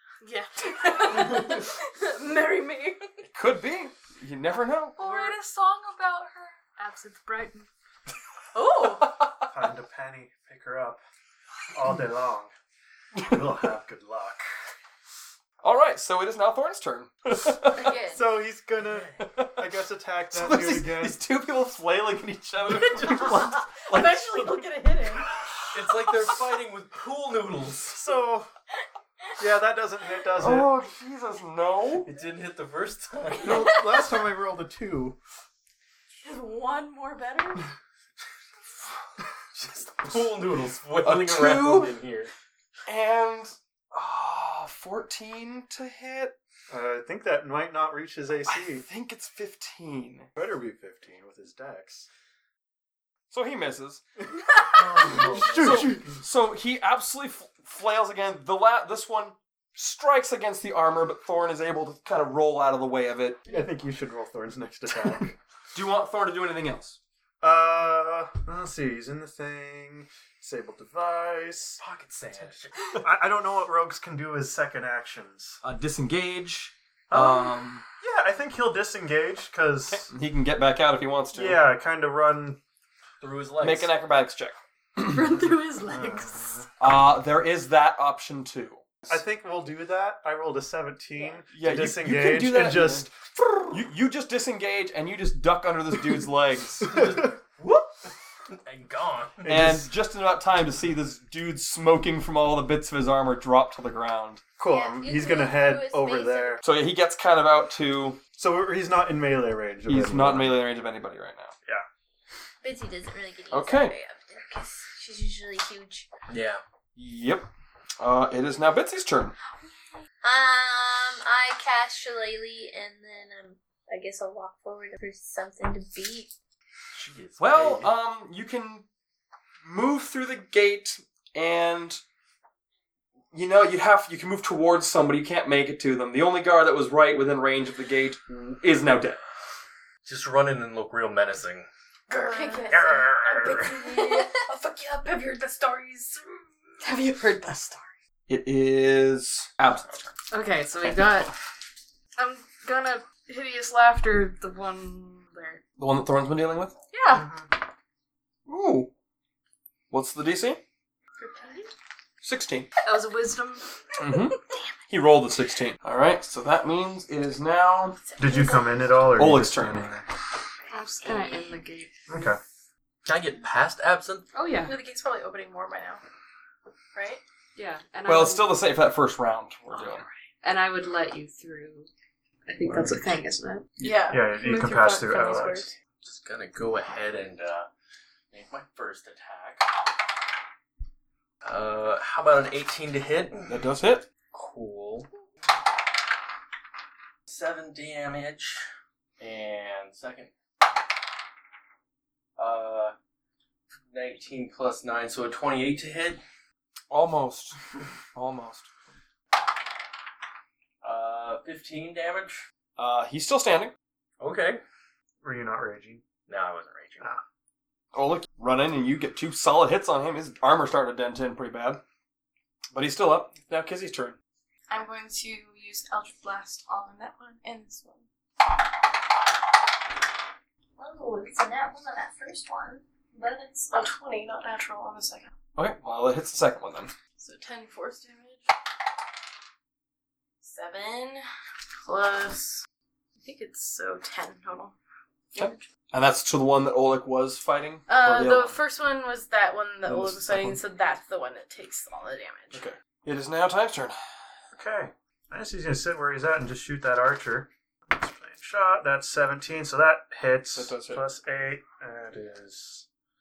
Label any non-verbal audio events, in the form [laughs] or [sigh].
Yeah. [laughs] Marry me. It could be. You never [laughs] know. We'll write a song about her. Absinthe Brighton. [laughs] [laughs] Oh, Find a hmm, penny, pick her up all day long. We'll have good [laughs] luck. All right, so it is now Thorn's turn. Again. So he's gonna, I guess, attack [laughs] So there's that dude these, again. these two people flailing at each other. I'm actually looking at hitting. It's like they're fighting with pool noodles. So, yeah, that doesn't hit, does it? oh Jesus, no! It didn't hit the first time. No, last time I rolled a two. Is one more better? Just pool noodles flailing two? around in [laughs] here. And ah, fourteen to hit. Uh, I think that might not reach his AC. I think it's fifteen. Better be 15 with his dex. So he misses. Oh, Shoot, So he absolutely f- flails again. The la- this one strikes against the armor, but Thorn is able to kind of roll out of the way of it. I think you should roll Thorn's next attack. [laughs] Do you want Thorn to do anything else? uh, let's see. He's in the thing. Disabled device. Pocket sand. I, I don't know what rogues can do as second actions. Uh, disengage. Um, Yeah, I think he'll disengage because he can get back out if he wants to. yeah, kind of run. through his legs. Make an acrobatics check. Run through his legs. Uh, there is that option too. I think we'll do that. I rolled a seventeen Yeah, you- you to can disengage do that. [laughs] and just You you just disengage and you just duck under this [laughs] dude's legs, and gone. and just in about time to see this dude smoking from all the bits of his armor drop to the ground. cool. um, Yeah, you he's can gonna move through head his over space. there. So yeah, he gets kind of out to. So we're- he's not in melee range. of He's everyone. not in melee range of anybody right now. Bitsy doesn't really get used Okay. that very often because she's usually huge. Yeah. Yep. Uh, it is now Betsy's turn. Um, I cast Shillelagh and then um, I guess I'll walk forward for something to beat. She is Well, big. um, you can move through the gate, and you know you have you can move towards somebody. You can't make it to them. The only guard that was right within range of the gate is now dead. just run in and look real [laughs] menacing. [laughs] I'll fuck you up. Have you heard the stories? Have you heard that story? It is absent. Okay, so we got. I'm gonna hideous laughter the one there. The one that Thorne's been dealing with. Yeah. Ooh. What's the DC? Sixteen. That was a wisdom. Mm-hmm. he rolled a sixteen. All right, so that means it is now Did you come in at all? Or you Oleg's just- turn. I'm just gonna end the gate. Okay. Can I get past absinthe? Oh yeah, No, the gate's probably opening more by now, right? yeah. And Well, I it's would- still the same for that first round we're Oh, doing. And I would let you through. I think that's a thing, isn't it? Yeah. Yeah, you Move can through pass front- through front allies. squares. Just gonna go ahead and uh, make my first attack. Uh, how about an 18 to hit? That does hit. Cool. Seven damage. And second. Uh, 19 plus 9, so a 28 to hit. Almost. Almost. Uh, 15 damage. Uh, he's still standing. Okay. Were you not raging? No, I wasn't raging. Ah, Oleg, run in and you get two solid hits on him. His armor started to dent in pretty bad. But he's still up. Now Kizzy's turn. I'm going to use Eldritch Blast on that one and this one. Oh, it's a nat one on that first one. Then it's a 20, not natural, on the second. Okay, well, it hits the second one then. So 10 force damage. 7 plus. I think it's so 10 total. Yep. And that's to the one that Oleg was fighting? Uh, Or the other one? first one was that one that Then Oleg this was is Oh, that fighting, one. so that's the one that takes all the damage. Okay. It is now time's turn. Okay. I guess he's gonna sit where he's at and just shoot that archer. That's plain Shot. That's seventeen. So that hits. That does hit. Plus eight. That is.